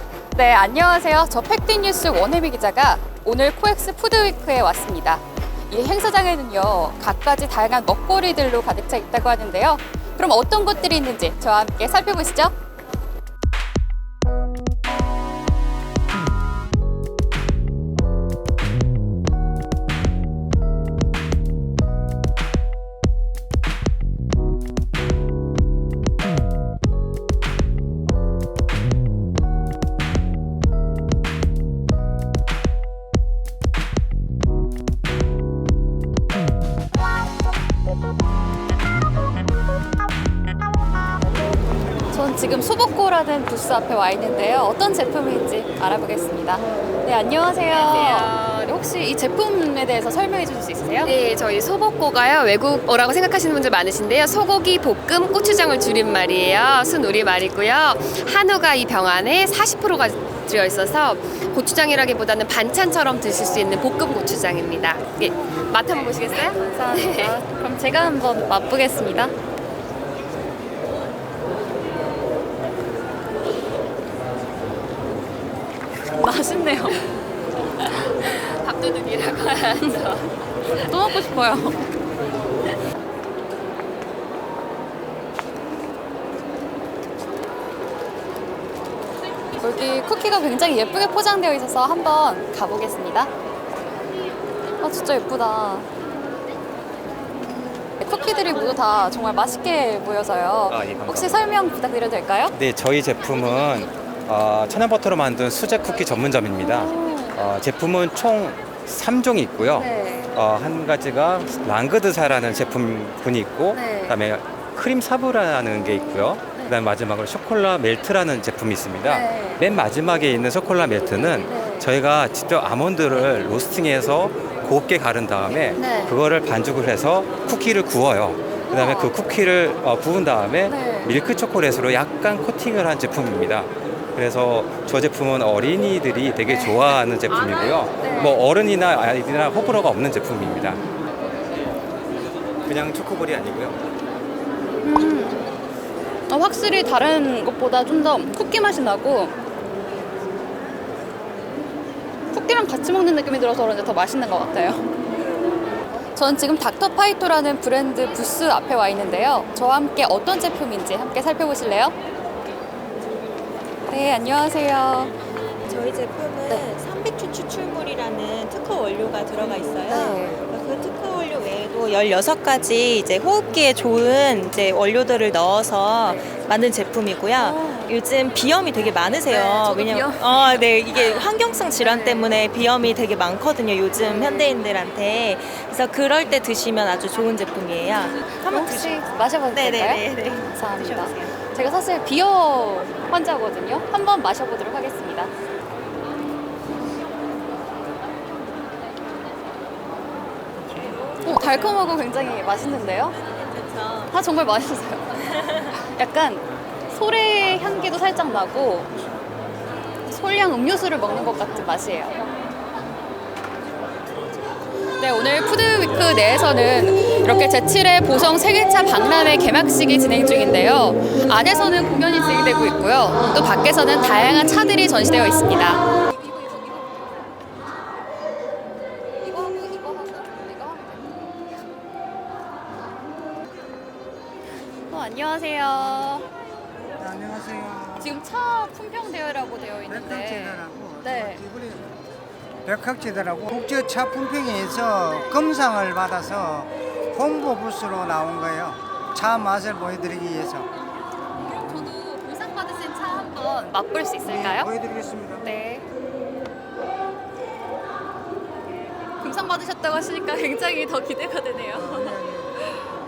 네 안녕하세요. 저 팩트뉴스 원혜미 기자가 오늘 코엑스 푸드 위크에 왔습니다. 이 행사장에는요 갖가지 다양한 먹거리들로 가득 차 있다고 하는데요. 그럼 어떤 것들이 있는지 저와 함께 살펴보시죠 지금 소복고라는 부스 앞에 와 있는데요. 어떤 제품인지 알아보겠습니다. 네, 안녕하세요. 안녕하세요. 네, 혹시 이 제품에 대해서 설명해 주실 수 있으세요? 네, 저희 소복고가요. 외국어라고 생각하시는 분들 많으신데요. 소고기 볶음 고추장을 줄인 말이에요. 순 우리 말이고요. 한우가 이 병 안에 40%가 들어 있어서 고추장이라기보다는 반찬처럼 드실 수 있는 볶음 고추장입니다. 예, 맛 한번 보시겠어요? 감사합니다. 그럼 제가 한번 맛보겠습니다. 맛있네요. 밥도둑이라고 하죠. 또 먹고 싶어요. 여기 쿠키가 굉장히 예쁘게 포장되어 있어서 한번 가보겠습니다. 아 진짜 예쁘다. 쿠키들이 모두 다 정말 맛있게 보여서요. 아, 예, 감사합니다. 혹시 설명 부탁드려도 될까요? 네, 저희 제품은 어, 천연 버터로 만든 수제 쿠키 전문점입니다. 어, 제품은 총 3종이 있고요. 네. 어, 한 가지가 랑그드사라는 제품군이 있고, 네. 그다음에 크림 사브라는 게 있고요. 그다음 에 마지막으로 쇼콜라 멜트라는 제품이 있습니다. 네. 맨 마지막에 있는 쇼콜라 멜트는 네. 저희가 직접 아몬드를 로스팅해서 곱게 가른 다음에 네. 그거를 반죽을 해서 쿠키를 구워요. 그다음에 우와. 그 쿠키를 어, 구운 다음에 네. 밀크 초콜릿으로 약간 코팅을 한 제품입니다. 그래서 저 제품은 어린이들이 되게 좋아하는 제품이고요. 네. 뭐 어른이나 아이들이나 호불호가 없는 제품입니다. 그냥 초코볼이 아니고요. 어, 확실히 다른 것보다 좀 더 쿠키 맛이 나고 쿠키랑 같이 먹는 느낌이 들어서 그런지 더 맛있는 것 같아요. 전 지금 닥터 파이토라는 브랜드 부스 앞에 와 있는데요. 저와 함께 어떤 제품인지 함께 살펴보실래요? 네, 안녕하세요. 저희 제품은 네. 300초 추출물이라는 특허 원료가 들어가 있어요. 네. 그 특허 원료 외에도 16가지 이제 호흡기에 좋은 이제 원료들을 넣어서 만든 제품이고요. 요즘 비염이 되게 많으세요. 네, 저도 왜냐면. 어, 네, 이게 환경성 질환 네. 때문에 비염이 되게 많거든요. 요즘 현대인들한테. 그래서 그럴 때 드시면 아주 좋은 제품이에요. 한번 혹시 드시 마셔봐도 될까요? 네네네. 감사합니다. 드셔보세요. 제가 사실 비어 환자거든요. 한번 마셔보도록 하겠습니다. 오, 달콤하고 굉장히 맛있는데요? 그렇죠. 아, 정말 맛있어요. 약간 소래 향기도 살짝 나고 솔향 음료수를 먹는 것 같은 맛이에요. 네, 오늘 푸드위크 내에서는 이렇게 제7회 보성 세계차 박람회 개막식이 진행 중인데요. 안에서는 공연이 진행되고 있고요. 또 밖에서는 다양한 차들이 전시되어 있습니다. 어, 안녕하세요. 네, 안녕하세요. 지금 차 품평 대회라고 되어 있는데 네. 백학제다라고 국제차 품평회에서 금상을 받아서 홍보 부스로 나온 거예요. 차 맛을 보여드리기 위해서. 저도 보상 받으신 차 한번 맛볼 수 네, 있을까요? 보여드리겠습니다. 네. 금상 받으셨다고 하시니까 굉장히 더 기대가 되네요.